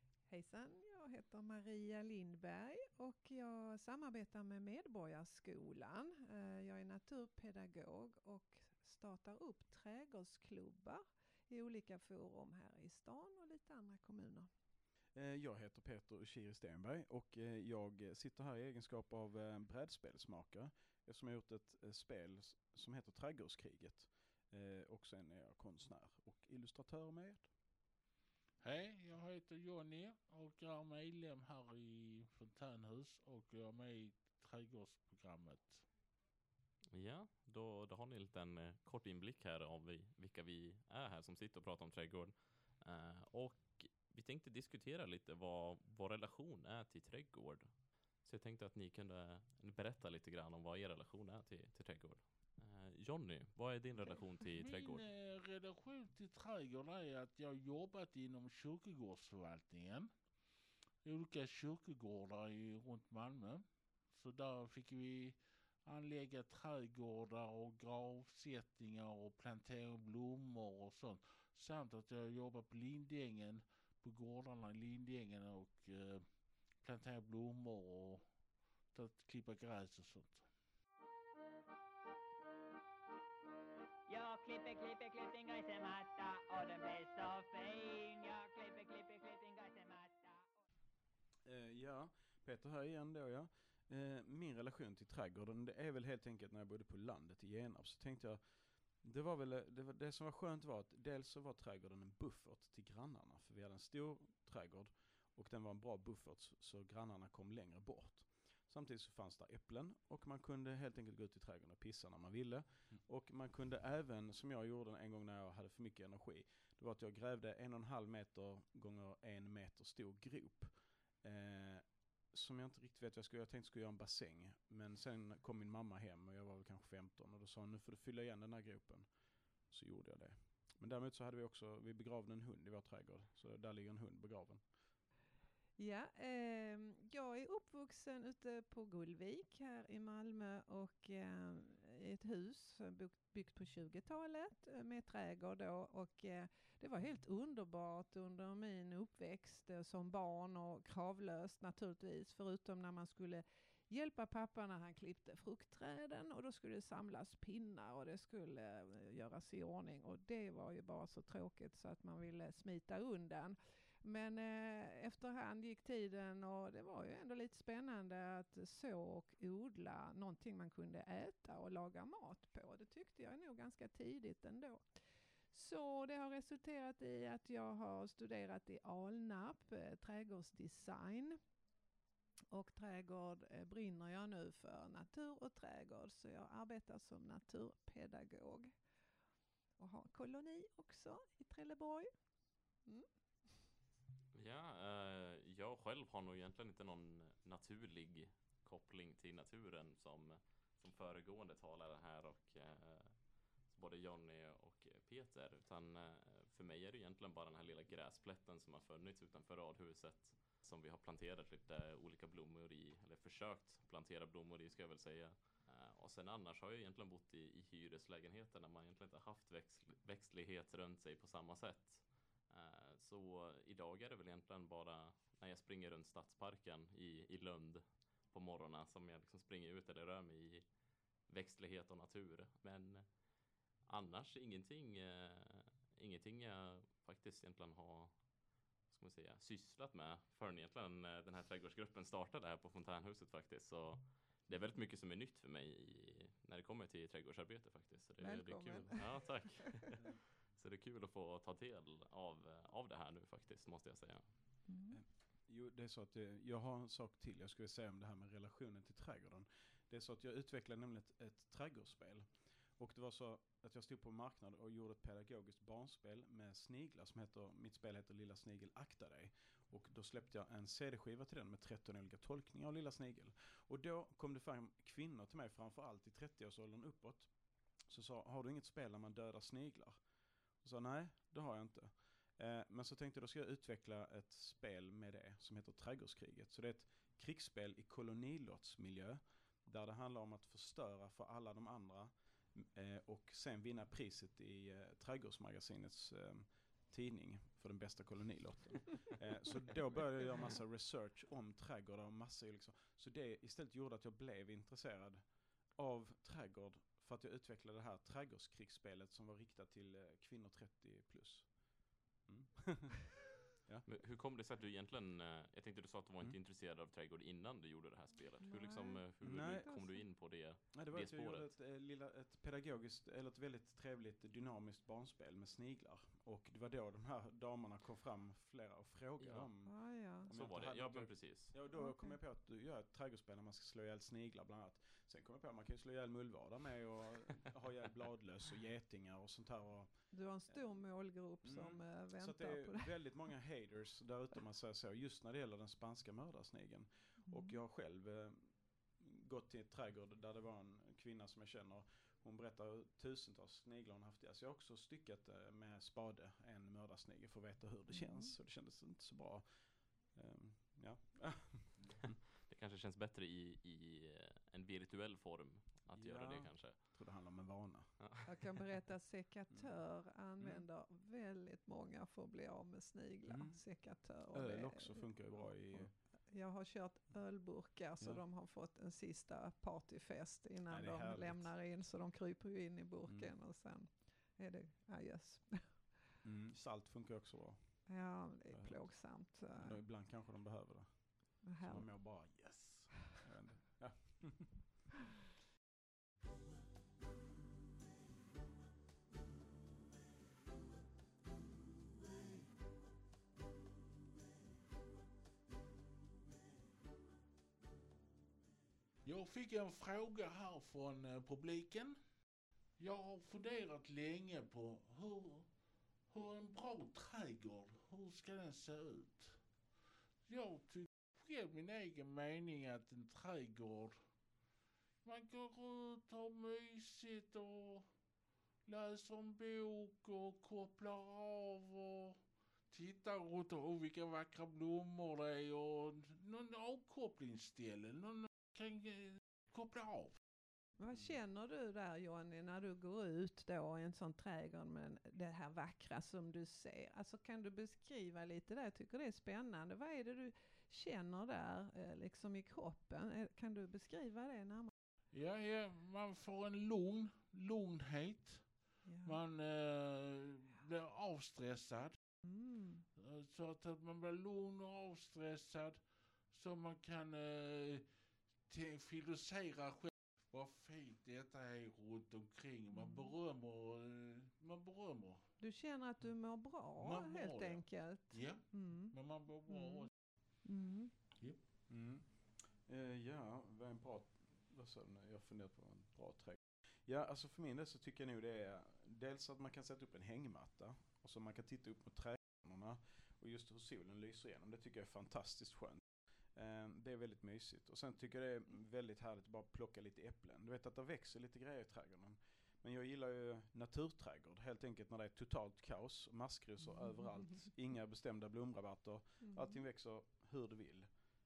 Hejsan, jag heter Maria Lindberg och jag samarbetar med Medborgarskolan. Jag är naturpedagog och startar upp trädgårdsklubbar i olika forum här i stan och lite andra kommuner. Eh, jag heter Peter Ushiri Stenberg och eh, jag sitter här i egenskap av brädspelsmakare eftersom jag gjort ett spel som heter Trädgårdskriget. Och sen är jag konstnär och illustratör med. Hej, jag heter Jonny och är medlem här i Fontänhus och jag är med i trädgårdsprogrammet. Ja, då, då har ni en liten eh, kort inblick här av vi, vilka vi är här som sitter och pratar om trädgård. Eh, och vi tänkte diskutera lite vad vår relation är till trädgård. Så jag tänkte att ni kunde berätta lite grann om vad er relation är till, till trädgård. Eh, Jonny, vad är din relation till Min trädgård? Min relation till trädgård är att jag jobbat inom kyrkogårdsförvaltningen. Olika kyrkogårdar i, runt Malmö. Så där fick vi anlägga trädgårdar och gravsättningar och plantera blommor och sånt. Samt att jag jobbar på Lindängen, på gårdarna i Lindängen och eh, plantera blommor och klippa gräs och sånt. Jag klipper, klipper, klipper en gräsmatta och den blir så fin. Jag klipper, klipper, klipper en gräsmatta. Uh, ja, Peter här igen då ja. Uh, min relation till trädgården, det är väl helt enkelt när jag bodde på landet i Genarp så tänkte jag det var väl, det, var, det som var skönt var att dels så var trädgården en buffert till grannarna, för vi hade en stor trädgård och den var en bra buffert så grannarna kom längre bort. Samtidigt så fanns det äpplen och man kunde helt enkelt gå ut i trädgården och pissa när man ville. Mm. Och man kunde även, som jag gjorde en gång när jag hade för mycket energi, det var att jag grävde en och en halv meter gånger en meter stor grop. Eh, som jag inte riktigt vet vad jag skulle Jag tänkte skulle göra en bassäng. Men sen kom min mamma hem och jag var väl kanske 15 och då sa hon nu får du fylla igen den här gropen. Så gjorde jag det. Men däremot så hade vi också, vi begravde en hund i vår trädgård. Så där ligger en hund begraven. Ja, eh, jag är uppvuxen ute på Gullvik här i Malmö och eh, i ett hus byggt på 20-talet eh, med trädgård då och eh, det var helt underbart under min uppväxt eh, som barn och kravlöst naturligtvis förutom när man skulle hjälpa pappa när han klippte fruktträden och då skulle det samlas pinnar och det skulle eh, göras i ordning och det var ju bara så tråkigt så att man ville smita undan. Men eh, efterhand gick tiden och det var ju ändå lite spännande att så och odla någonting man kunde äta och laga mat på. Det tyckte jag nog ganska tidigt ändå. Så det har resulterat i att jag har studerat i Alnarp, eh, trädgårdsdesign och trädgård eh, brinner jag nu för natur och trädgård så jag arbetar som naturpedagog. Och har koloni också i Trelleborg. Mm. Ja, eh, jag själv har nog egentligen inte någon naturlig koppling till naturen som, som föregående talare här och eh, både Jonny och Peter. Utan eh, för mig är det egentligen bara den här lilla gräsplätten som har funnits utanför radhuset som vi har planterat lite olika blommor i, eller försökt plantera blommor i ska jag väl säga. Eh, och sen annars har jag egentligen bott i, i hyreslägenheter där man egentligen inte haft växt, växtlighet runt sig på samma sätt. Eh, så idag är det väl egentligen bara när jag springer runt Stadsparken i, i Lund på morgonen som jag liksom springer ut eller rör mig i växtlighet och natur. Men annars ingenting, eh, ingenting jag faktiskt egentligen har ska man säga, sysslat med förrän egentligen eh, den här trädgårdsgruppen startade här på Fontänhuset faktiskt. Så det är väldigt mycket som är nytt för mig i, när det kommer till trädgårdsarbete faktiskt. Så det, Välkommen! Det är kul. Ja, tack! så det är kul att få ta del av, av det här nu faktiskt, måste jag säga. Mm. Eh, jo, det är så att eh, jag har en sak till jag skulle säga om det här med relationen till trädgården. Det är så att jag utvecklade nämligen ett, ett trädgårdsspel. Och det var så att jag stod på marknad och gjorde ett pedagogiskt barnspel med sniglar som heter, mitt spel heter Lilla Snigel akta dig. Och då släppte jag en CD-skiva till den med 13 olika tolkningar av Lilla Snigel. Och då kom det fram kvinnor till mig, framförallt i 30-årsåldern uppåt. Så sa, har du inget spel där man dödar sniglar? Och sa nej, det har jag inte. Eh, men så tänkte jag då ska jag utveckla ett spel med det som heter Trädgårdskriget. Så det är ett krigsspel i kolonilottsmiljö där det handlar om att förstöra för alla de andra eh, och sen vinna priset i eh, Trädgårdsmagasinets eh, tidning för den bästa kolonilotten. eh, så då började jag göra massa research om trädgårdar och massa liksom. Så det istället gjorde att jag blev intresserad av trädgård för att jag utvecklade det här trädgårdskrigspelet som var riktat till eh, kvinnor 30 plus. Mm. Men hur kom det sig att du egentligen, eh, jag tänkte du sa att du var inte Mm. intresserad av trädgård innan du gjorde det här spelet. Hur, liksom, Nej. eh, hur Nej. kom du in på det? Nej, det var Det att jag gjorde spåret. ett, eh, lilla, ett pedagogiskt, eller ett väldigt trevligt dynamiskt barnspel med sniglar. Och det var då de här damerna kom fram flera och frågade Ja. om Ja, ja. Om Så var inte det, ja men att- precis. Ja, och då Okej. kom jag på att du gör ett trädgårdsspel där man ska slå ihjäl sniglar bland annat. Sen kom jag på att man kan ju slå ihjäl mullvadar med och ha ihjäl bladlöss och getingar och sånt här. Och, Du har en stor målgrupp Mm. som eh, så att väntar på det. är väldigt många haters där ute om man säger så, just när det gäller den spanska mördarsnigeln. Och Mm. jag har själv eh, gått till ett trädgård där det var en kvinna som jag känner. Hon berättar tusentals sniglar hon haft i. Alltså jag har också styckat eh, med spade en mördarsnigel för att veta hur det Mm. känns. Och det kändes inte så bra. Ehm, ja. Kanske känns bättre i, i eh, en virtuell form att göra det Ja. kanske. Jag tror det handlar om en vana. Jag kan berätta att sekatör Mm. använder väldigt många för att bli av med sniglar. Mm. Sekatör. och det- Öl också funkar ju bra i... Jag har kört ölburkar så Ja. de har fått en sista partyfest innan Ja, de härligt. lämnar in. Så de kryper ju in i burken Mm. och sen är det adjöss. Mm. Salt funkar också bra. Ja, det är Ja. plågsamt. eh, Men Ibland kanske de behöver det. Så man mår bara yes. Jag vet inte. Ja. Jag fick en fråga här från eh, publiken. Jag har funderat länge på hur, hur en bra trädgård, hur ska den se ut? Jag tycker själv min egen mening att en trädgård, man går ut, har mysigt och läser en bok och kopplar av och tittar runt och oh, vilka vackra blommor det är och någon avkopplingsställe, någon kan koppla av. Vad känner du där Johnny när du går ut då i en sån trädgård med det här vackra som du ser? Alltså kan du beskriva lite där? Jag tycker det är spännande. Vad är det du känner där eh, liksom i kroppen? Eh, kan du beskriva det närmare? Ja, ja, man får en lugn, lugnhet. Ja. Man eh, blir avstressad. Mm. Så att, att man blir lugn och avstressad. Så man kan eh, filosofera själv. Vad fint detta är runt omkring. Man Mm. berömmer. Eh, man berömmer. Du känner att du mår bra Man mår, helt ja. enkelt? Ja, Mm. men man mår bra Mm. också. Mm. Mm. Eh, ja, vad är en bra... Vad sa du nu? Jag funderar på en bra trädgård. Ja, alltså för min del så tycker jag nog det är dels att man kan sätta upp en hängmatta och så man kan titta upp mot trädgårdarna och just hur solen lyser igenom. Det tycker jag är fantastiskt skönt. Eh, det är väldigt mysigt. Och sen tycker jag det är väldigt härligt att bara plocka lite äpplen. Du vet att det växer lite grejer i trädgården. Men jag gillar ju naturträdgård, helt enkelt när det är totalt kaos, maskrosor överallt, inga bestämda blomrabatter. Mm. Allting växer hur du vill.